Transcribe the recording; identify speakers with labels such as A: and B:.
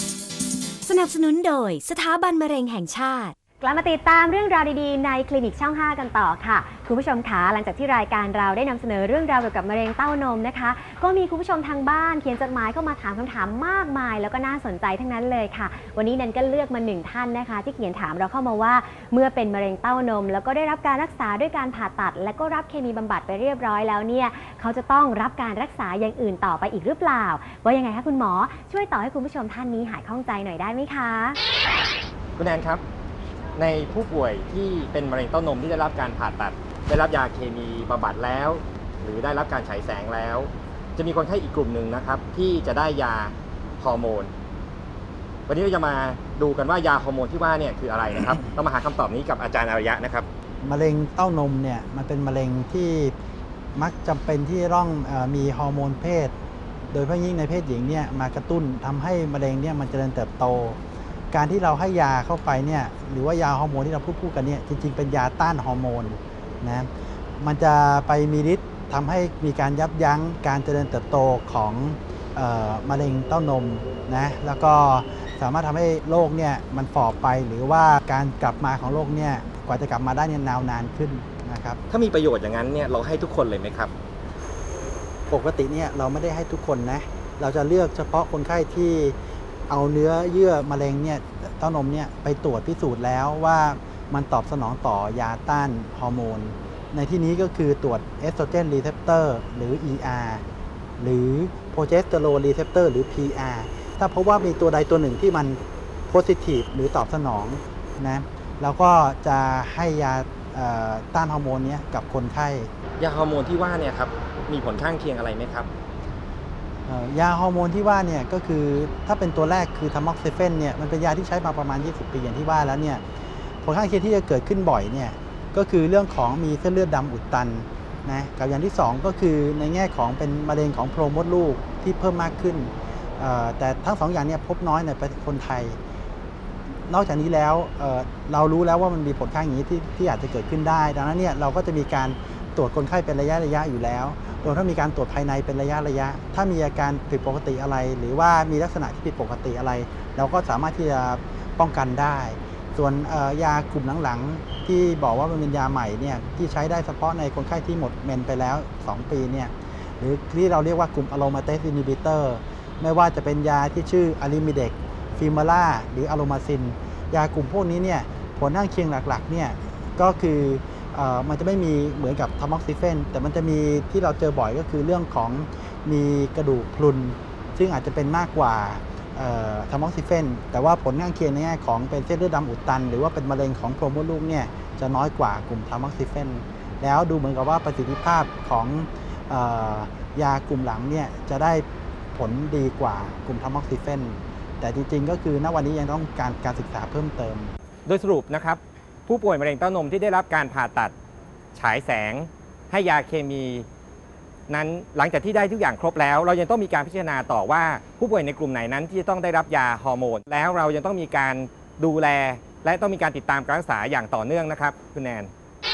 A: สนับสนุนโดยสถาบันมะเร็งแห่งชาติ
B: กลับมาติดตามเรื่องราวดีๆ ในคลินิกช่อง 5 กันต่อค่ะ คุณผู้ชมคะหลังจากที่รายการเราได้นำเสนอเรื่องราวเกี่ยวกับมะเร็งเต้านมนะคะ ก็มีคุณผู้ชมทางบ้านเขียนจดหมายเข้ามาถามคำถามมากมาย แล้วก็น่าสนใจทั้งนั้นเลยค่ะ วันนี้นันก็เลือกมาหนึ่งท่านนะคะ ที่เขียนถามเราเข้ามาว่า เมื่อเป็นมะเร็งเต้านม แล้วก็ได้รับการรักษาด้วยการผ่าตัด และก็รับเคมีบำบัดไปเรียบร้อยแล้วเนี่ยเขาจะต้องรับการรักษาอย่างอื่นต่อไปอีกหรือเปล่า ว่ายังไงคะคุณหมอช่วยตอบให้คุณผู้ชมท่านนี้หายข้องใจหน่อยได้ไหมคะ
C: คุณแอนครับ ในผู้ป่วยที่เป็นมะเร็งเต้านมที่ได้รับการผ่าตัด ได้รับยาเคมีบำบัดแล้ว หรือได้รับการฉายแสงแล้ว จะมีคนไข้อีกกลุ่มหนึ่งนะครับ ที่จะได้ยาฮอร์โมน วันนี้เราจะมาดูกันว่ายาฮอร์โมนที่ว่าเนี่ยคืออะไรนะครับต้องมาหาคำตอบนี้กับอาจารย์อารยะนะครับ
D: มะเร็งเต้านมเนี่ยมันเป็นมะเร็งที่มักจำเป็นที่ต้องเออมีฮอร์โมนเพศ โดยเฉพาะยิ่งในเพศหญิงเนี่ยมากระตุ้นทำให้มะเร็งเนี่ยมันเจริญเติบโต การที่เราให้ยาเข้าไปเนี่ยหรือว่ายาฮอร์โมนที่เราพูดพูดกันเนี่ยจริง ๆ เป็นยาต้านฮอร์โมนนะมันจะไปมีฤทธิ์ทำให้มีการยับยั้งการเจริญเติบโตของเออมะเร็งเต้านมนะแล้วก็สามารถทำให้โรคเนี่ยมันฝ่อไปหรือว่าการกลับมาของโรคเนี่ยกว่าจะกลับมาได้เนี่ยนาวนานขึ้นนะครับ
C: ถ้ามีประโยชน์อย่างนั้นเนี่ยเราให้ทุกคนเลยไหมครับ
D: ปกติเนี่ยเราไม่ได้ให้ทุกคนนะเราจะเลือกเฉพาะคนไข้ที่ เอาเนื้อเยื่อมะเร็งเนี่ยเต้านมเนี่ยไปตรวจพิสูจน์แล้วว่ามันตอบสนองต่อยาต้านฮอร์โมน ในที่นี้ก็คือตรวจเอสโตรเจนรีเซปเตอร์หรือ ER หรือโปรเจสเตอโรนรีเซปเตอร์หรือ PR ถ้าพบว่ามีตัวใดตัวหนึ่งที่มันโพซิทีฟหรือตอบสนองนะเราก็จะให้ยาต้านฮอร์โมนนี้กับคนไข้
C: ยาฮอร์โมนที่ว่าเนี่ยครับ มีผลข้างเคียงอะไรไหมครับ
D: ยาฮอร์โมนที่ว่าเนี่ยก็คือถ้าเป็นตัวแรกคือทามอกซิเฟนเนี่ยมันเป็นยาที่ใช้มาประมาณ 20 ปีอย่างที่ว่าแล้วเนี่ยผลข้างเคียงที่จะเกิดขึ้นบ่อยเนี่ยก็คือเรื่องของมีเส้นเลือดดำอุดตันนะกับอย่างที่ 2 ก็คือในแง่ของเป็นมะเร็งของโพรงมดลูกที่เพิ่มมากขึ้น แต่ทั้งสองอย่างเนี่ยพบน้อยในประเทศคนไทย นอกจากนี้แล้วเเรารู้แล้วว่ามันมีผลข้างอย่างนี้ที่ที่อาจจะเกิดขึ้นได้ ดังนั้นเนี่ยเราก็จะมีการ ตรวจคนไข้เป็นระยะระยะอยู่แล้วรวมทั้งมีการตรวจภายในเป็นระยะระยะ ถ้ามีอาการผิดปกติอะไร หรือว่ามีลักษณะที่ผิดปกติอะไร เราก็สามารถที่จะป้องกันได้ ส่วนยากลุ่มหลังๆ ที่บอกว่ามันเป็นยาใหม่เนี่ยที่ใช้ได้เฉพาะในคนไข้ที่หมดเมนไปแล้ว 2 ปีเนี่ยหรือที่เราเรียกว่ากลุ่มอะโรมาเตสอินิบิเตอร์ไม่ว่าจะเป็นยาที่ชื่ออะลิมิเดกฟิมาล่าหรืออะโรมาซิน ยากลุ่มพวกนี้เนี่ยผลข้างเคียงหลักๆเนี่ยก็คือ มันจะไม่มีเหมือนกับทามอกซิเฟนแต่มันจะมีที่เราเจอบ่อยก็คือเรื่องของมีกระดูกพรุน ซึ่งอาจจะเป็นมากกว่าทามอกซิเฟนแต่ว่าผลข้างเคียงในแง่ของเป็นเส้นเลือดดำอุดตัน หรือว่าเป็นมะเร็งของโพรงมดลูกเนี่ยจะน้อยกว่ากลุ่มทามอกซิเฟนแล้วดูเหมือนกับว่าประสิทธิภาพของออยากลุ่มหลังเนี่ยจะได้ผลดีกว่ากลุ่มทามอกซิเฟนแต่จริงๆ ก็คือณวันนี้ยังต้องการการศึกษาเพิ่มเติม
C: โดยสรุปนะครับ ผู้ป่วยมะเร็งเต้านมที่ได้รับการผ่าตัดฉายแสง ให้ยาเคมี นั้นหลังจากที่ได้ทุกอย่างครบแล้ว เรายังต้องมีการพิจารณาต่อว่าผู้ป่วยในกลุ่มไหนนั้นที่จะต้องได้รับยาฮอร์โมน แล้วเรายังต้องมีการดูแล และต้องมีการติดตามการรักษาอย่างต่อเนื่องนะครับคุณแนน